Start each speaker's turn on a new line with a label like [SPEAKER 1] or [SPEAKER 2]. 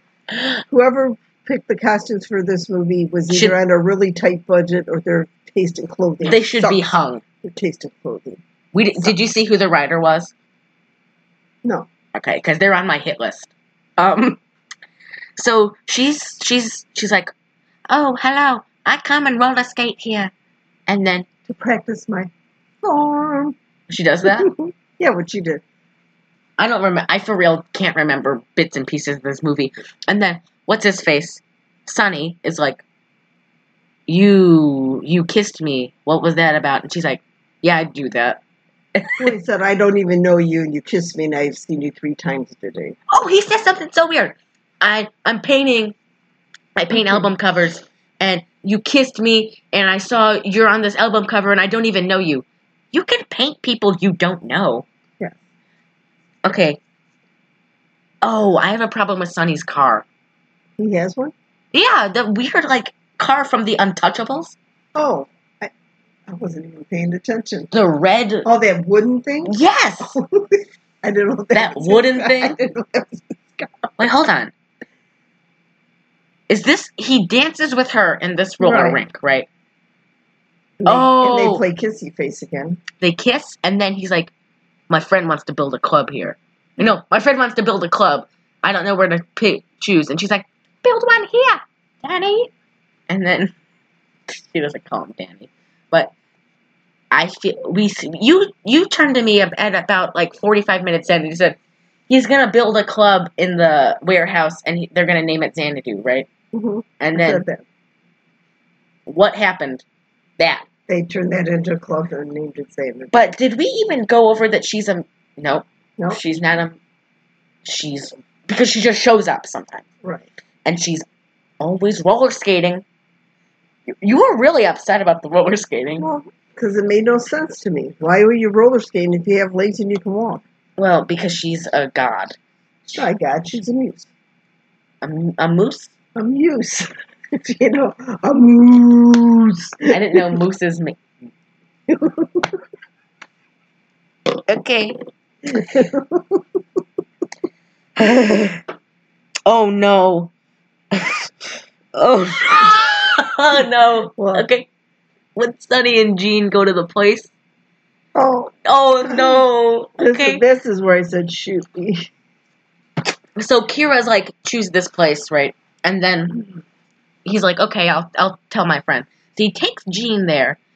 [SPEAKER 1] whoever picked the costumes for this movie was either
[SPEAKER 2] Should-
[SPEAKER 1] on a really tight budget or their taste in clothing.
[SPEAKER 2] They should be
[SPEAKER 1] sucks.
[SPEAKER 2] hung.
[SPEAKER 1] Their taste in clothing.
[SPEAKER 2] We di- did you see who the writer was?
[SPEAKER 1] No,
[SPEAKER 2] Okay, because they're on my hit list. Um, so she's she's she's like, oh hello, I come and roller skate here, and then
[SPEAKER 1] to practice my arm.
[SPEAKER 2] she does that.
[SPEAKER 1] yeah, what she did.
[SPEAKER 2] I don't remember. I for real can't remember bits and pieces of this movie. And then what's his face? Sonny is like, "You, you kissed me. What was that about?" And she's like, "Yeah, I do that."
[SPEAKER 1] Well, he said, I don't even know you, and you kissed me, and I've seen you three times today.
[SPEAKER 2] Oh, he says something so weird. I, I'm painting. I paint album covers, and you kissed me, and I saw you're on this album cover, and I don't even know you. You can paint people you don't know.
[SPEAKER 1] Yeah.
[SPEAKER 2] Okay. Oh, I have a problem with Sonny's car.
[SPEAKER 1] He has one?
[SPEAKER 2] Yeah, the weird like car from the Untouchables.
[SPEAKER 1] Oh, I, I wasn't even paying attention.
[SPEAKER 2] The red.
[SPEAKER 1] Oh, that wooden thing?
[SPEAKER 2] Yes.
[SPEAKER 1] I didn't know
[SPEAKER 2] That
[SPEAKER 1] was
[SPEAKER 2] wooden
[SPEAKER 1] his-
[SPEAKER 2] thing?
[SPEAKER 1] I didn't know that was-
[SPEAKER 2] Wait, hold on. Is this he dances with her in this roller
[SPEAKER 1] Right.
[SPEAKER 2] rink, right?
[SPEAKER 1] and they-
[SPEAKER 2] Oh.
[SPEAKER 1] And they play kissy face again.
[SPEAKER 2] They kiss and then he's like, "My friend wants to build a club here." No, my friend wants to build a club. I don't know where to pick, choose, and she's like, "Build one here, Danny." And then she doesn't call him Danny, but I feel we you you turned to me at about like forty five minutes in and you said he's gonna build a club in the warehouse and he, they're gonna name it Xanadu, right?
[SPEAKER 1] Mm-hmm.
[SPEAKER 2] And then what happened? That.
[SPEAKER 1] They turned that into a club and named it Xander.
[SPEAKER 2] But did we even go over that she's a no?
[SPEAKER 1] No.
[SPEAKER 2] she's not a. She's because she just shows up sometimes,
[SPEAKER 1] Right.
[SPEAKER 2] and she's always roller skating. You were really upset about the roller skating.
[SPEAKER 1] Well, because it made no sense to me. Why were you roller skating if you have legs and you can walk?
[SPEAKER 2] Well, because she's a god.
[SPEAKER 1] My God, she's a muse.
[SPEAKER 2] A, m- a moose?
[SPEAKER 1] A muse. you know, a muse.
[SPEAKER 2] I didn't know mooses make. okay. oh no. oh. oh no.
[SPEAKER 1] What?
[SPEAKER 2] Okay. When Sunny and Jean go to the place.
[SPEAKER 1] oh,
[SPEAKER 2] Oh no.
[SPEAKER 1] this,
[SPEAKER 2] Okay.
[SPEAKER 1] this is where I said shoot me.
[SPEAKER 2] So Kira's like, choose this place, right? And then he's like, okay, I'll I'll tell my friend. So he takes Jean there.